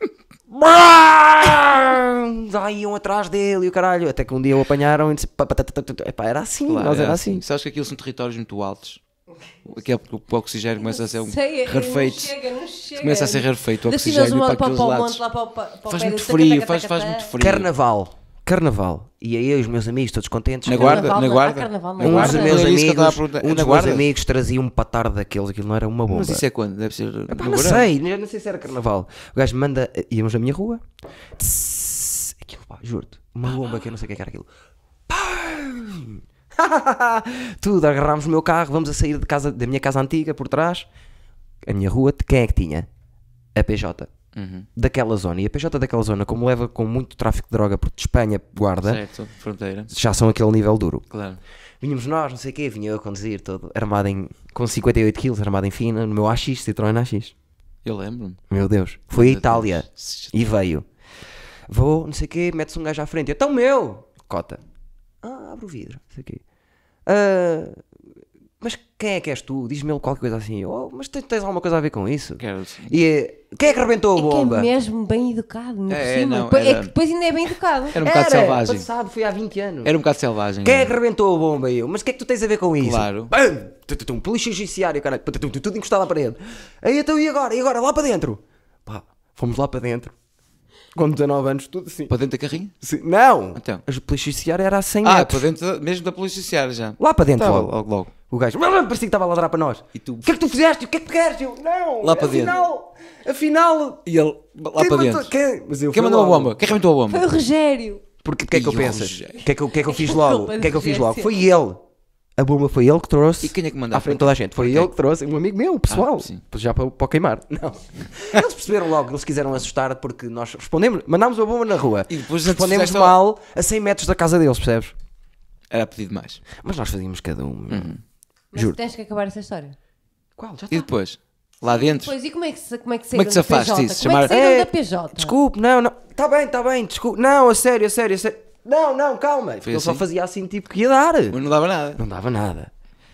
Ai, iam atrás dele e o caralho. Até que um dia o apanharam e disse: "Pá, pá, tá, tá, tá, tá." Epá, era assim, Claro, nós é era assim. Sabes que aquilo são territórios muito altos. Aqui é porque o oxigênio começa a ser um Sei, não refeito. chega, não chega. Começa a ser rarefeito o Das cidades oxigênio do para monte, aqueles para o lados. monte, lá para o- para o Faz pé do muito taca, taca, frio, taca, faz, faz taca. muito frio. Carnaval, carnaval. E aí eu e os meus amigos, todos contentes. Na guarda, Carnaval, na na- guarda. há carnaval na na Um dos guarda? meus Era isso que eu estava a amigos, perguntar. É um na dos meus guarda? amigos trazia um patar daqueles, aquilo não era uma bomba. Mas isso é quando? Deve ser no Epá, verão. não sei, eu não sei se era carnaval. O gajo manda, íamos na minha rua, tss, aquilo, pá, juro-te, uma bomba que eu não sei o que é que era aquilo. Pam! Tudo, agarrámos o meu carro, vamos a sair de casa, da minha casa antiga por trás. A minha rua, de quem é que tinha? A PJ. Uhum. Daquela zona. E a PJ daquela zona, como leva com muito tráfico de droga por de Espanha, guarda, Certo, fronteira. já são aquele nível duro. Claro. Vínhamos nós, não sei o quê, vinha eu a conduzir todo, armado em, com 58 kg, armado em fina, no meu AX, Citroën AX. Eu lembro-me. Meu Deus. Foi a Meu Itália. Deus. E veio. Vou, não sei o quê, mete-se um gajo à frente. Então, meu! Cota. Ah, abre o vidro. Não sei o quê. "Ah, mas quem é que és tu? Diz-me ele qualquer coisa assim. Oh, mas tens, tens alguma coisa a ver com isso? Quero. Um E eh, quem é que arrebentou a É bomba? que é mesmo bem educado, ainda por É, é, cima. não, Pô, É era- que depois ainda é bem educado. Era um bocado Era, selvagem. passado, foi há 20 anos. Era um bocado selvagem. Quem é era. que arrebentou a bomba? E Eu, mas o que é que tu tens a ver com isso? Claro. Bam! Tututum, Polícia judiciária, um caralho. Tututum, Tudo encostado à parede. Aí então, e agora? E agora? Lá para dentro. Pá, fomos lá para dentro. Com 19 anos, tudo assim. Para dentro da carrinha? Sim, Não! Então. A polícia judiciária era a 100 Ah, metros. para dentro da- mesmo da polícia judiciária já. Lá para dentro Estava logo. logo, logo. O gajo "Brrr", parecia que estava a ladrar para nós. E tu- O que é que tu fizeste? O que é que tu queres? Eu, não! Lá para dentro. afinal, dentro. Afinal. E ele lá quem para matou- dentro. Quem, Mas eu Quem fui mandou a logo. bomba? Quem arrebentou a Foi o bomba? Rogério. Porque o que é que eu Ih, penso? Rogério. O que é que eu- o que é que eu fiz logo? O Culpa que é que eu do fiz Rogério. logo? Foi ele. A bomba foi ele que trouxe. E quem é que mandou? À frente de toda a gente. Foi ele que trouxe. Um amigo meu, pessoal. Ah, sim. já para, para queimar. Não. Eles perceberam logo, eles quiseram assustar porque nós respondemos. Mandámos a bomba na rua. E depois respondemos fizeste- mal a 100 metros da casa deles, percebes? Era pedido mais. Mas nós fazíamos cada um. Uhum. Mas Juro. tens que acabar essa história. Qual? Já E depois? Lá dentro? Pois, e como é que, se- como é que Como é que saíram da se afaste PJ? disso? Como é que Chamar- saíram É, da PJ? Desculpe, não, não. Está bem, está bem, desculpe. Não, a sério, a sério, a sério. Não, não, calma. Porque ele só assim? fazia assim, tipo, que ia dar. Mas não dava nada. Não dava nada.